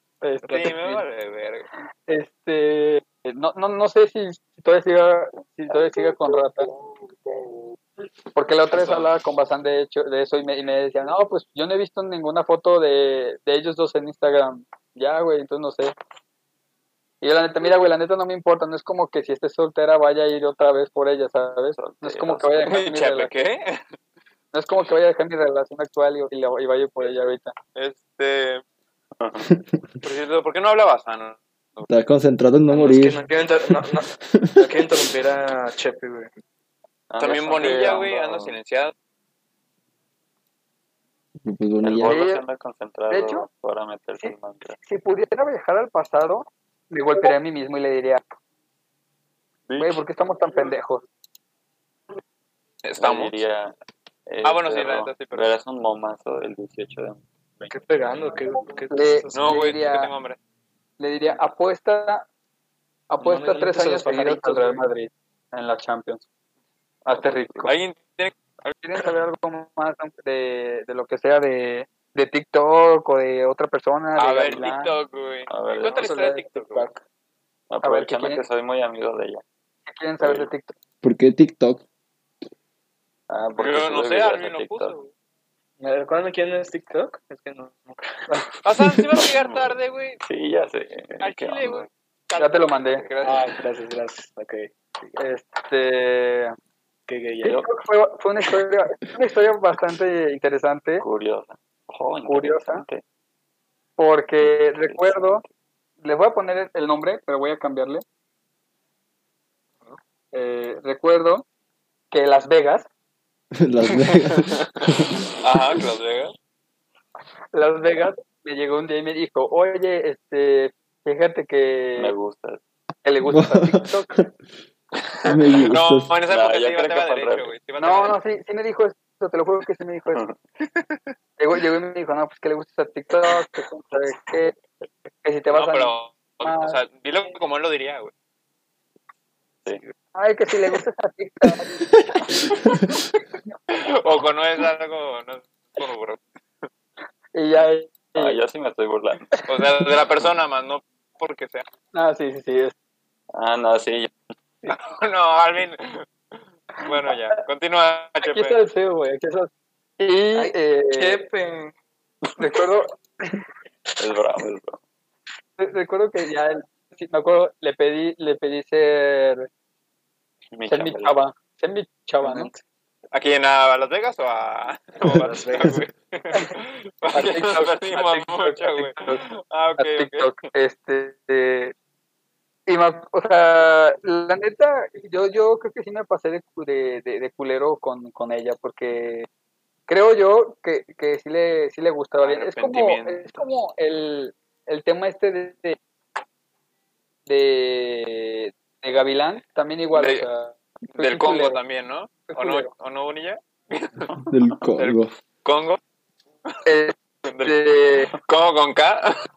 Este, Sí, me vale verga. este, no, no, no sé si, si todavía siga, si todavía siga con Rata. Porque la otra vez hablaba con Bazán de, hecho, de eso y me, y me decía, no, pues yo no he visto ninguna foto de, de ellos dos en Instagram. Ya, güey, entonces no sé. Y yo la neta, mira, güey, la neta no me importa, no es como que si estés soltera vaya a ir otra vez por ella, ¿sabes? No es como que vaya a dejar mi, Chape, rela- ¿qué? no es como que vaya a dejar mi relación actual y, y, la- y vaya por ella ahorita. Este... Por cierto, ¿por qué no hablabas sano? Está concentrado en no Es que morir. no quiero, inter- no, no- no quiero interrumpir a Chepe, güey. Ah, También Bonilla, güey, anda silenciado. Pues El Bonilla. Borja Sí. se anda concentrado De hecho, para meterse sí. en mancha. si pudiera viajar al pasado, me golpearía a mí mismo y le diría, güey, ¿por qué estamos tan pendejos? Estamos. Diría, eh, Ah, bueno, sí, la perro, neta sí, pero- Verás un momazo del 18 de ¿Qué pegando? ¿Qué, qué Le, No, güey, diría- es que tengo hambre. le diría, apuesta, apuesta No, no, no, tres no, no, años no, no, no, seguidos no, no, al no, Real Madrid en la Champions. Hazte rico. Alguien tiene ¿Quieren saber algo más de, de lo que sea de, de TikTok o de otra persona? A de ver, Gavilán? TikTok, güey. A ver, Cuéntale Ah, vamos a historia de hablar de TikTok. güey. Aprovechando quiere? que soy muy amigo de ella. ¿Qué quieren saber de TikTok? ¿Por qué TikTok? Ah, porque Yo sube no sé, videos Armin a lo TikTok. puso, güey. ¿Cuándo quién es TikTok? Es que no. no creo. O sea, si vas a llegar tarde, güey. Sí, ya sé. Al ¿Qué chile, onda? güey. Ya te lo mandé, gracias. Ah, gracias, gracias. Ok. Este, Qué gay. sí, creo que fue, fue una, historia, una historia bastante interesante Curiosa. Oh, Curiosa. interesante. porque recuerdo, les voy a poner el nombre, pero voy a cambiarle. Eh, recuerdo que Las Vegas, Las Vegas. Ajá, Las Vegas. Las Vegas, me llegó un día y me dijo, oye, este, fíjate Me que, gusta. que le gusta TikTok. Me No, gustas. en esa No, época yo sí creo que bateaba fue al derecho, revés. güey. Sí bateaba No, no, derecho. sí, sí me dijo eso, te lo juro que sí me dijo eso. Llegó, llegó y me dijo, no, pues que le gusta TikTok, que quién sabe qué, que si te vas No, a... pero, o sea, dilo como él lo diría, güey. Ay, que si le gusta esa TikTok. O con no es algo, no es como, bro. Y ya, eh, No, Ah, yo sí me estoy burlando. O sea, de la persona más, no porque sea. no, sí, sí, sí. es- Ah, no, sí. No, Alvin. Bueno, ya. Continúa, Aquí está HP. el feo, güey. aquí está- Y eh, Chepe. recuerdo, Es bravo, es bravo. re- recuerdo que ya, el- sí, me acuerdo, le pedí, le pedí ser, Mi ser mi chamba. chava, ser mi chava, ¿no? ¿A quién? ¿A Las Vegas o a, o a Las Vegas, güey? Porque nos TikTok, a perdimos TikTok, mucho, a güey. TikTok, Ah, ok, a ok. TikTok. Este, eh, y me ac- o sea, la neta, yo, yo creo que sí me pasé de, cu- de, de- de culero con, con ella, porque creo yo que, que sí, le, sí le gustaba bien. Es como, es como el, el tema este de, de, de, de Gavilán, también igual, De- o sea, fue Del sí Congo culero, también, ¿no? fue ¿O no, culero. ¿O no Bonilla? Del Congo. ¿Congo? Del- Este, ¿Congo con K?